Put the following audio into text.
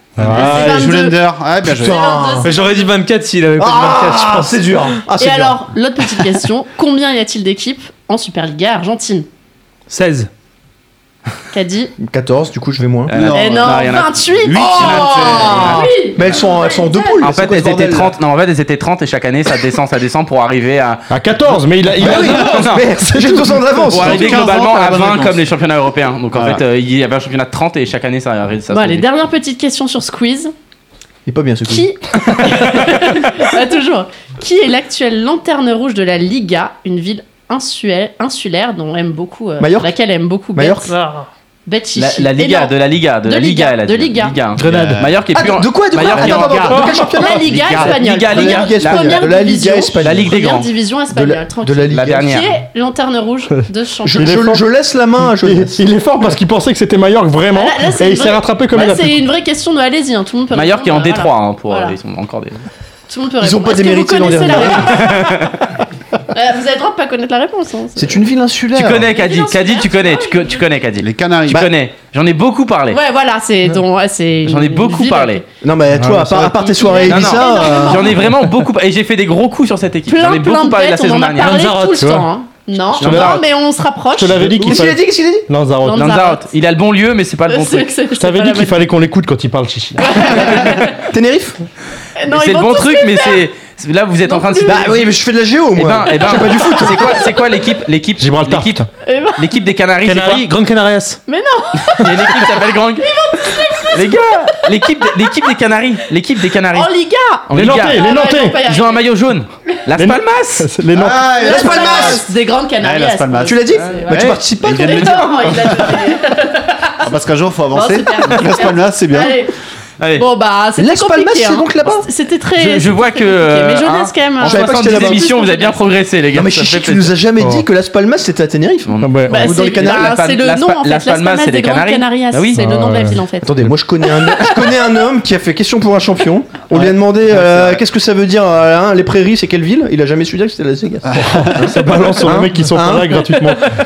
Ah, Ah, c'est Zoolander. Ah, bien C'est joué. 22. J'aurais dit 24 s'il avait pas Ah, c'est dur Ah, Et c'est dur alors, l'autre petite question. Combien y a-t-il d'équipes en Superliga Argentine 16. Caddy 14, du coup, je vais Ah, moins. Euh, Eh non, il y en a- 28 Huit, Oh Oui Mais elles sont en- elles sont en deux poules En c'est fait, quoi ce elles étaient bordel, là 30. Non, en fait, elles étaient 30 et chaque année, ça descend, ça descend pour arriver à. À 14, mais il a. il a- Ah oui, Non, mais J'ai deux ans d'avance Pour arriver 15 ans, globalement t'as la à bonne 20 réponse. comme les championnats européens. Donc en Voilà. fait, euh, il y avait un championnat de 30 et chaque année, ça arrive. ça se Bon, allez, reproduit. dernière petite question sur Squeeze. Il est pas bien ce coup. Qui Ah, toujours. Qui est l'actuelle lanterne rouge de la Liga, une ville insulaire, insulaire dont aime beaucoup, euh, Majorque laquelle aime beaucoup Majorque Beth, Beth Chichi. La, la Liga, Et non, de la Liga, de, De la Liga, Liga, elle a de dit. Liga. Euh, Grenade. Mallorca est Ah, plus en- de quoi De quoi Mallorca est Attends, en attends, attends, garde. de quel championnat la Liga, Liga, espagnole. De Liga, Liga. la Ligue espagnonnelle. Première De la Liga division. espagnole. La Ligue des Première Grands. division De espagnole. la, de tranquille. la Ligue La dernière. Qui est lanterne rouge de Je, championnat je, je laisse la main à Il, Jonas. il est fort parce qu'il pensait que c'était Mallorca vraiment Ah, là, là, c'est et il une s'est vraie- rattrapé comme il Là, a pu. c'est une vraie question de allez-y, hein, tout le monde peut Mallorca est en répondre, D3, voilà. hein, pour, Voilà. ils sont encore des. Tout le monde peut Ils répondre. ont pas Est-ce que démérité vous l'an connaissez la dernier. réponse Euh, Vous avez le droit de pas connaître la réponse. hein, C'est une ville Tu insulaire. connais Caddy, Bien sûr. Caddy, tu connais, tu, co- tu connais Caddy. Les Canaries. Bah, Tu connais. J'en ai beaucoup parlé. Ouais, voilà, c'est donc ouais, c'est. J'en ai une beaucoup ville parlé. Ah avec Non, Ah, mais toi, à, part, à part tes soirées Non, non. Ibiza. euh, J'en ai vraiment beaucoup par- et j'ai fait des gros coups sur cette équipe. J'en Plein, ai plein beaucoup de parlé bêtes, la on saison en a dernière. parlé Lanzarote, tout le tu vois. temps. hein. Non, Je te non, l'avais- mais on se rapproche. Je te l'avais dit qu'il Qu'est-ce qu'il a fallait. dit Qu'est-ce qu'il a dit Lanzarote. Lanzarote. Euh, Lanzarote, il a le bon lieu mais c'est pas le bon C'est- truc. c'est- Je t'avais c'est dit pas qu'il la fallait qu'on l'écoute quand il parle chichi. Ténériffe bonne- Mais Non, C'est ils le vont bon tous- truc mais c'est c'est- là vous êtes en train de Bah oui, mais je fais de la géo Eh ben, moi. eh ben, pas du foot. C'est quoi, c'est quoi l'équipe, l'équipe, Gibraltar, l'équipe, putain. Eh ben, l'équipe des Canaries, c'est quoi Canaries, Grande Canarias. Mais non, Il y a une équipe qui s'appelle Gang. Les gars, l'équipe, des- l'équipe des Canaries, l'équipe des Canaries. en Liga En Les Liga. Nantais, les Ah, ouais, non, Nantais pas y Ils ont un maillot jaune. Las Les- Palmas. Les Nantais. Ah, arriver. Las Palmas Des grandes Canarias. Las Palmas. Tu l'as dit Ouais. Bah tu participes pas Il vient de Non, le il dire. a donné. Ah, Parce qu'un jour, faut Bon, avancer. super. Las Palmas, c'est bien. Allez. Allez. Bon bah c'était Las Palmas, compliqué. c'est hein. donc là-bas C'était très. Je, je vois que. euh, Mais hein, Jonas quand même. en hein. savais pas que c'était 70 là-bas. émissions, vous avez bien progressé, les gars. Non, mais Ça Chichi, fait tu plaisir. nous as jamais Oh. dit que Las Palmas c'était à Ténériffe. Non, Ah ouais, Bah, Ou dans c'est- les Canaries, bah, Las C'est le Palmas, nom en Las fait. Las Palmas, Palmas c'est des les grandes Canaries. Canarias. Ah oui. C'est le nom de la Ah, ville en fait. Attendez, moi je connais, un, je connais un homme qui a fait question pour un champion. On lui a demandé euh, qu'est-ce que ça veut dire euh, hein, les prairies, c'est quelle ville Il a jamais su dire que c'était Las Vegas. Ça balance sur les Hein mecs qui sont pas Hein là gratuitement.